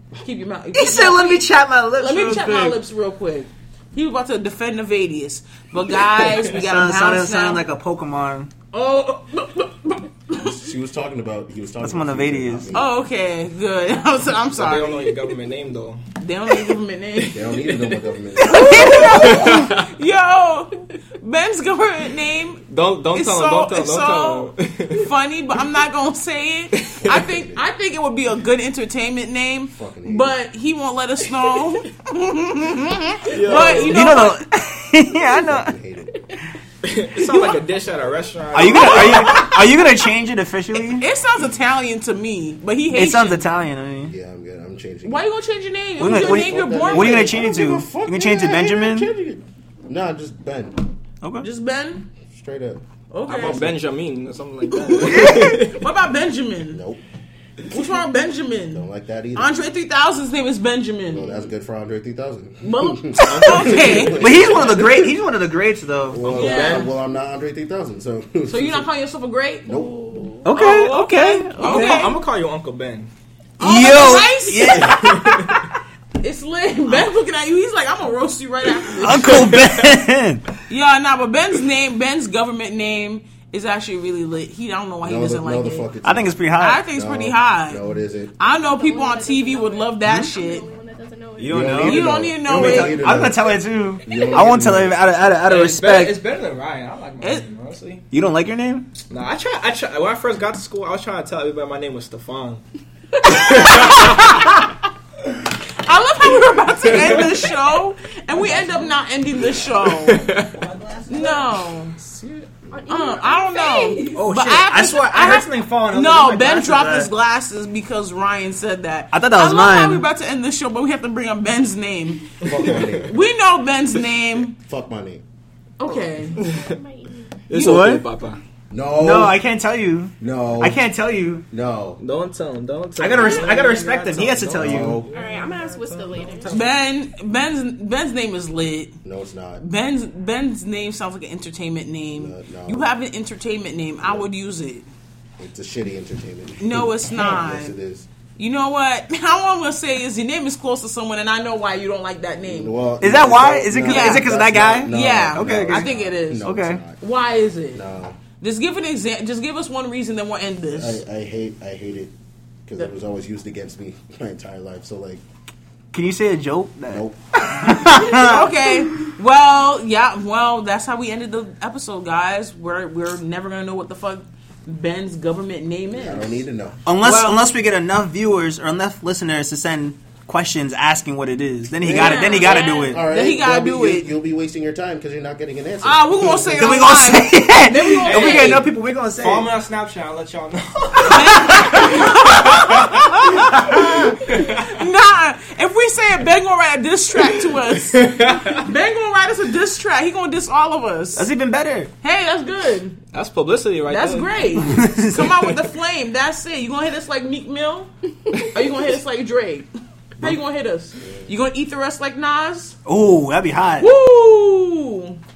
Keep your mouth. He said, "Let me chat my lips." Let me real check my quick." lips real quick. He was about to defend Nevadius, but guys, we Sound- got to sounded, bounce now. sounded like a Pokemon. oh, She was talking about. He was talking. That's one of about Future, Adidas. not me. oh, okay, good. I'm, so- I'm They sorry. don't know your government name though. They don't even give him a name. They don't even know what government. Yo, Ben's government name Don't don't It's tell them. so- Don't it's tell them. Don't tell them. funny, but I'm not gonna say it. I think I think it would be a good entertainment name, Fucking idiot. but he won't let us know. but you know, You know, what? the, yeah, I know. Hate it. it sounds like a dish at a restaurant. Are you gonna are you, are you gonna change it officially? It sounds Italian to me, but he hates It sounds Italian. I mean, Yeah, I'm good. I'm changing. Why you gonna change your name? It was What- your what- name you're born what are you gonna with. change it to? You gonna change it to Benjamin? Nah, just Ben. Okay. Just Ben. Straight up. Okay. How about Benjamin or something like that? What about Benjamin? Nope. What's wrong with Benjamin? Don't like that either. Andre 3000's name is Well, Benjamin. that's good for Andre 3000. Well, okay. But he's one of the great. He's one of the greats, though. Well, Yeah. well, I'm not Andre 3000, so. So you're not calling yourself a great? Nope. Okay, okay, I'm, okay. gonna call, I'm gonna call you Uncle Ben. Oh, Yo, Christ. yeah, It's lit. Ben's looking at you. He's like, I'm gonna roast you right after this. Uncle Ben. yeah, nah, but Ben's name, Ben's government name is actually really lit. He I don't know why he No, the, doesn't no, like the it. fuck it's I think it's pretty high. I think it's No, pretty high. No, it isn't. I know people on that doesn't TV would know it. love that I'm shit. the only one that doesn't know it. You don't Yeah, know. you You don't don't know. even know You don't it. even I'm gonna know. tell her too. You don't I won't even tell know. her out of out of, out of It's better, it's respect. better than Ryan. I like my It- name, honestly. You don't like your name? Nah, I try. I try. When I first got to school, I was trying to tell everybody my name was Stefan. I love how we were about to end the show and we end up not ending the show. No, uh, I don't know. Oh But shit! I have I to- swear, I I have- heard Something falling. I was like, No, "Oh my Ben gosh, dropped is his that-" glasses because Ryan said that. I thought that was I love How mine. we about to end the show, but we have to bring up Ben's name. Fuck my name. We know Ben's name. Fuck my name. Okay. It's You okay, what? Papa. No. No, I can't tell you. No. I can't tell you. No. Don't tell him. Don't tell I gotta, him. res- I gotta respect him. He has to tell you. No. All right, I'm gonna ask Whisker later. Ben Ben's Ben's name is lit. No, it's not. Ben's Ben's name sounds like an entertainment name. No, no. You have an entertainment name. I would use it. It's a shitty entertainment. No, it's not. yes, it is. You know what? All I'm gonna say is your name is close to someone, and I know why you don't like that name. Well, Is that no, why? it's Is it not. 'cause- is it 'cause of that That's guy? not- no, yeah, no, Okay, it's I think it not. is. No, Okay. it's Why is it? not. No. Just give an example. Just give us one reason, then we'll end this. I, I hate I hate it because it was always used against me my entire life. So like, Can you say a joke? That- nope. okay. Well, yeah. Well, that's how we ended the episode, guys. We're we're never gonna know what the fuck Ben's government name is. I don't need to know. Unless Well- unless we get enough viewers or enough listeners to send questions asking what it is, then he got it. Then he got to do it. All right, Then he gotta that'll be- do you- it. You'll be wasting your time because you're not getting an answer. Ah, we're gonna say it Then we online. gonna say it. Then we gonna If we say get it. enough people, we gonna say Follow me it. on Snapchat. I'll let y'all know. Nah, if we say it, Ben gonna write a diss track to us. ben gonna write us a diss track. He gonna diss all of us. That's even better. hey, that's good. That's publicity, right That's there. great. Come out with the flame. That's it. You gonna hit us like Meek Mill? Are you gonna hit us like Drake? How you gonna hit us? You gonna eat the rest like Nas? Ooh, that'd be hot. Woo!